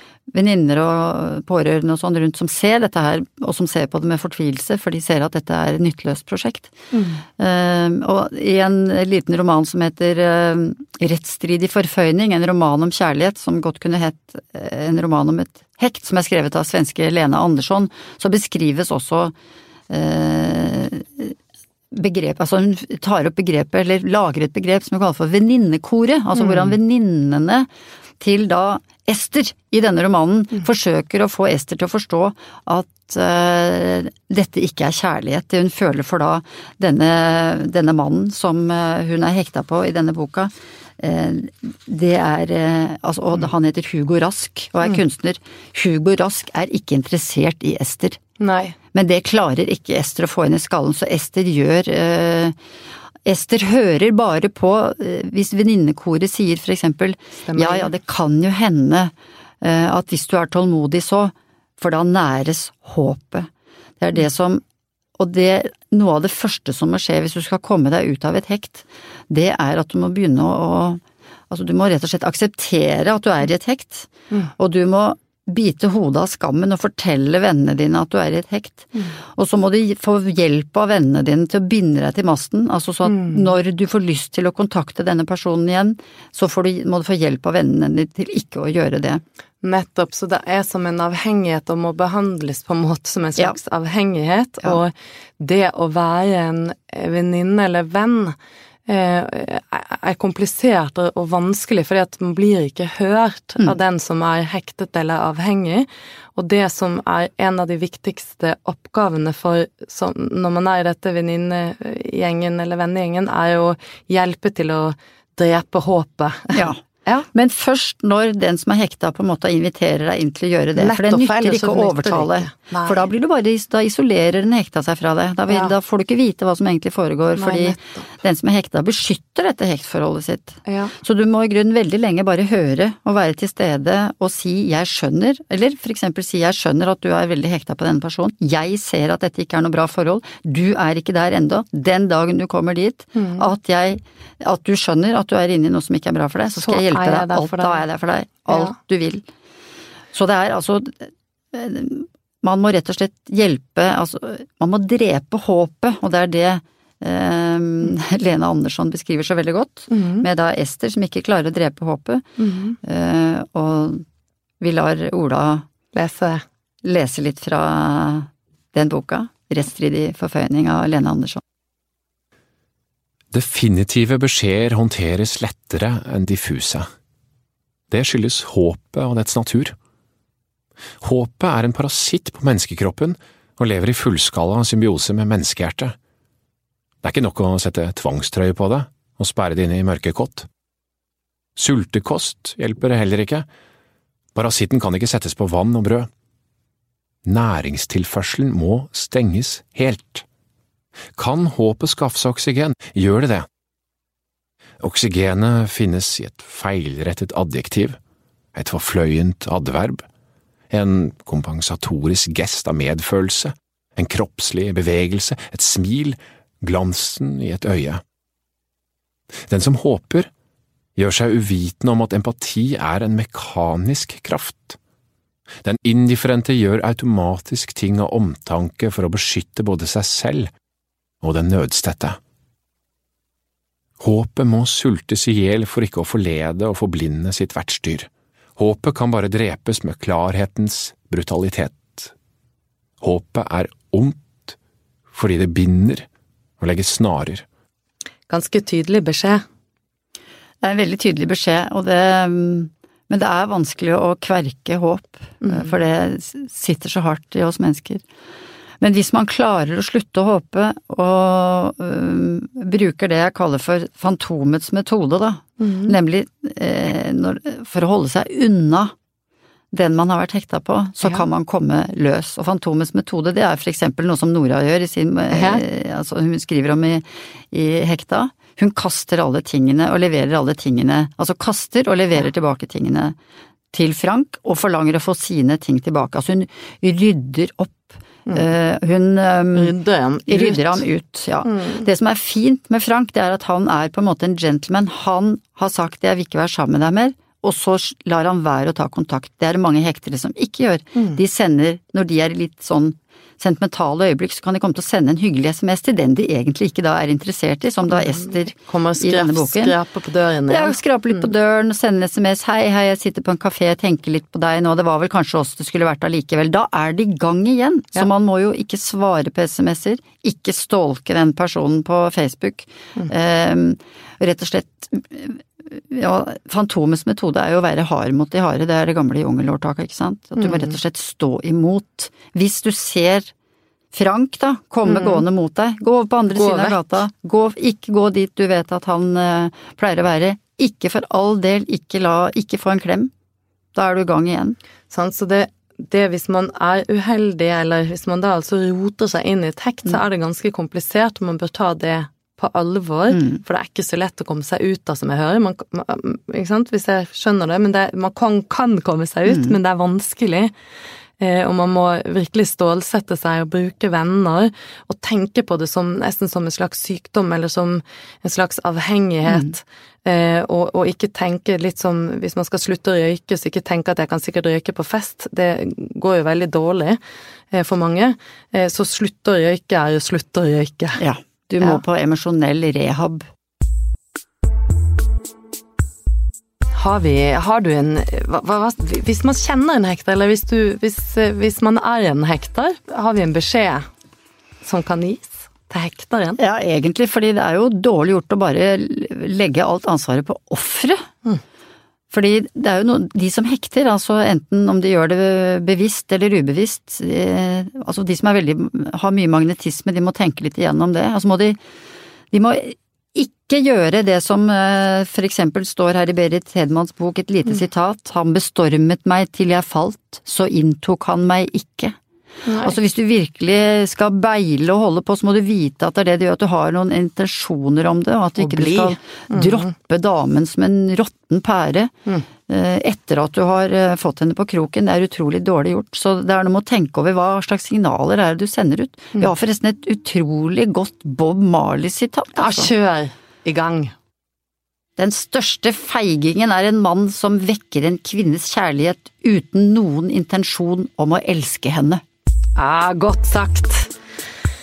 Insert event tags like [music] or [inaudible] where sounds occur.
venninner og pårørende og sånn rundt som ser dette her, og som ser på det med fortvilelse, for de ser at dette er et nytteløst prosjekt. Mm. Uh, og i en liten roman som heter uh, Rettsstridig forføyning, en roman om kjærlighet som godt kunne hett uh, en roman om et hekt, som er skrevet av svenske Lena Andersson, så beskrives også begrep, altså hun tar opp begrepet, eller lager et begrep som hun kaller for venninnekoret, altså mm. hvordan venninnene til da Ester i denne romanen mm. forsøker å få Ester til å forstå at uh, dette ikke er kjærlighet. Det hun føler for da denne, denne mannen som uh, hun er hekta på i denne boka, uh, det er altså, Og han heter Hugo Rask og er mm. kunstner. Hugo Rask er ikke interessert i Ester. Nei. Men det klarer ikke Ester å få inn i skallen, så Ester gjør Ester hører bare på eh, hvis venninnekoret sier for eksempel ja ja, det kan jo hende eh, at hvis du er tålmodig så, for da næres håpet. Det er det som og det, noe av det første som må skje hvis du skal komme deg ut av et hekt, det er at du må begynne å Altså, du må rett og slett akseptere at du er i et hekt, mm. og du må bite hodet av skammen og fortelle vennene dine at du er i et hekt. Mm. Og så må du få hjelp av vennene dine til å binde deg til masten, altså så at mm. når du får lyst til å kontakte denne personen igjen, så du, må du få hjelp av vennene dine til ikke å gjøre det. Nettopp, så det er som en avhengighet og må behandles på en måte som en slags ja. avhengighet, ja. og det å være en venninne eller venn er komplisert og vanskelig, fordi at man blir ikke hørt mm. av den som er hektet eller avhengig. Og det som er en av de viktigste oppgavene for når man er i dette venninnegjengen eller vennegjengen, er jo hjelpe til å drepe håpet. Ja. [laughs] Ja. Men først når den som er hekta på en måte inviterer deg inn til å gjøre det. Nettopp, for det nytter ikke å overtale. For da blir du bare, da isolerer den hekta seg fra det. Da, vil, ja. da, får du ikke vite hva som egentlig foregår, Nei, fordi nettopp. den som er hekta beskytter dette hektforholdet sitt. Ja. Så du må i grunnen veldig lenge bare høre og være til stede og si 'jeg skjønner', eller for eksempel si 'jeg skjønner at du er veldig hekta på denne personen', 'jeg ser at dette ikke er noe bra forhold', 'du er ikke der ennå', den dagen du kommer dit, mm. at, jeg, at du skjønner at du er inne i noe som ikke er bra for deg, så skal så jeg hjelpe hjelpe deg. Alt da er jeg der for deg. Alt du vil. Så det er altså Man må rett og slett hjelpe Altså, man må drepe håpet, og det er det eh, [laughs] Lena Andersson beskriver så veldig godt, mm. med da Ester som ikke klarer å drepe håpet. Mm. Eh, og vi lar Ola lese. lese litt fra den boka. Rettsstridig forføyning av Lena Andersson. Definitive beskjeder håndteres lettere enn diffuse. Det skyldes håpet og dets natur. Håpet er en parasitt på menneskekroppen og lever i fullskala symbiose med menneskehjertet. Det er ikke nok å sette tvangstrøye på det og sperre det inne i mørke kott. Sultekost hjelper heller ikke. Parasitten kan ikke settes på vann og brød. Næringstilførselen må stenges helt. Kan håpet skaffe oksygen, gjør det det. Oksygenet finnes i et feilrettet adjektiv, et forfløyent adverb, en kompensatorisk gest av medfølelse, en kroppslig bevegelse, et smil, glansen i et øye. Den som håper, gjør seg uvitende om at empati er en mekanisk kraft. Den indifferente gjør automatisk ting av omtanke for å beskytte både seg selv og den nødstette. Håpet må sultes i hjel for ikke å forlede og forblinde sitt vertsdyr. Håpet kan bare drepes med klarhetens brutalitet. Håpet er ondt fordi det binder og legger snarer. Ganske tydelig beskjed. Det er en veldig tydelig beskjed, og det, men det er vanskelig å kverke håp, mm. for det sitter så hardt i oss mennesker. Men hvis man klarer å slutte å håpe, og øh, bruker det jeg kaller for fantomets metode, da, mm. nemlig øh, når, for å holde seg unna den man har vært hekta på, så ja. kan man komme løs. Og Fantomets metode, det er for eksempel noe som Nora gjør i sin øh, Altså hun skriver om i, i, Hekta. Hun kaster alle tingene og leverer alle tingene. Altså kaster og leverer tilbake tingene til Frank og forlanger å få sine ting tilbake. Altså hun rydder opp. Eh, hun um, Rydder ham ut. rydder han ut, ja. Det som er fint med Frank, det er at han er på en måte en gentleman. Han har sagt 'jeg vil ikke være sammen med deg mer', og så lar han være å ta kontakt. Det er det mange hektere som ikke gjør. De sender, når de er i litt sånn sentimentale øyeblikk, så kan de komme til å sende en hyggelig SMS til den de egentlig ikke da er interessert i, som da Ester Kommer og i denne boken. skraper på døren Ja, skraper skrape litt på døren, sende en SMS 'hei, hei, jeg sitter på en kafé, tenker litt på deg nå', det var vel kanskje oss det skulle vært allikevel. Da er det i gang igjen. Så Ja. man må jo ikke svare på SMS-er, ikke stalke den personen på Facebook. Eh, rett og slett ja, Fantomets metode er jo å være hard mot de harde, det er det gamle jungelårtaket, ikke sant. At du må rett og slett stå imot. Hvis du ser Frank da, komme gående mot deg, gå over på andre Gå siden av gata, gå, ikke gå dit du vet at han uh, pleier å være, ikke for all del, ikke la, ikke få en klem. Da er du i gang igjen. Sånn, Så det, det hvis man er uheldig, eller hvis man da altså roter seg inn i et hekt, så er det ganske komplisert, og man bør ta det på alvor, for det er ikke så lett å komme seg ut av, som jeg hører. Man, ikke sant? Hvis jeg skjønner det, men det, man kan, kan komme seg ut, men det er vanskelig. Eh, og man må virkelig stålsette seg og bruke venner, og tenke på det som, nesten som en slags sykdom, eller som en slags avhengighet. Eh, og, og ikke tenke litt som hvis man skal slutte å røyke, så ikke tenke at jeg kan sikkert røyke på fest. Det går jo veldig dårlig eh, for mange. Eh, så slutte å røyke er jo slutte å røyke. Ja. Du må Ja. på emosjonell rehab. Har, vi, har du en hva, hva, Hvis man kjenner en hekter, eller hvis, du, hvis, eh, hvis man er en hekter, har vi en beskjed som kan gis til hekteren? Ja, egentlig, fordi det er jo dårlig gjort å bare legge alt ansvaret på offeret. Fordi det er jo noe, de som hekter, altså enten om de gjør det bevisst eller ubevisst, eh, altså de som er veldig, har mye magnetisme, de må tenke litt igjennom det. Altså må de, de må ikke gjøre det som eh, for eksempel står her i Berit Hedmans bok, et lite sitat, han bestormet meg til jeg falt, så inntok han meg ikke. Altså hvis du virkelig skal beile og holde på, så må du vite at det er det det gjør, at du har noen intensjoner om det, og at du ikke du skal droppe damen som en råtten pære mm. etter at du har eh, fått henne på kroken. Det er utrolig dårlig gjort. Så det er noe med å tenke over hva slags signaler er det du sender ut. Vi har forresten et utrolig godt Bob Marley-sitat. Ja, Altså. kjør i gang. Den største feigingen er en mann som vekker en kvinnes kjærlighet uten noen intensjon om å elske henne. Ja, godt sagt.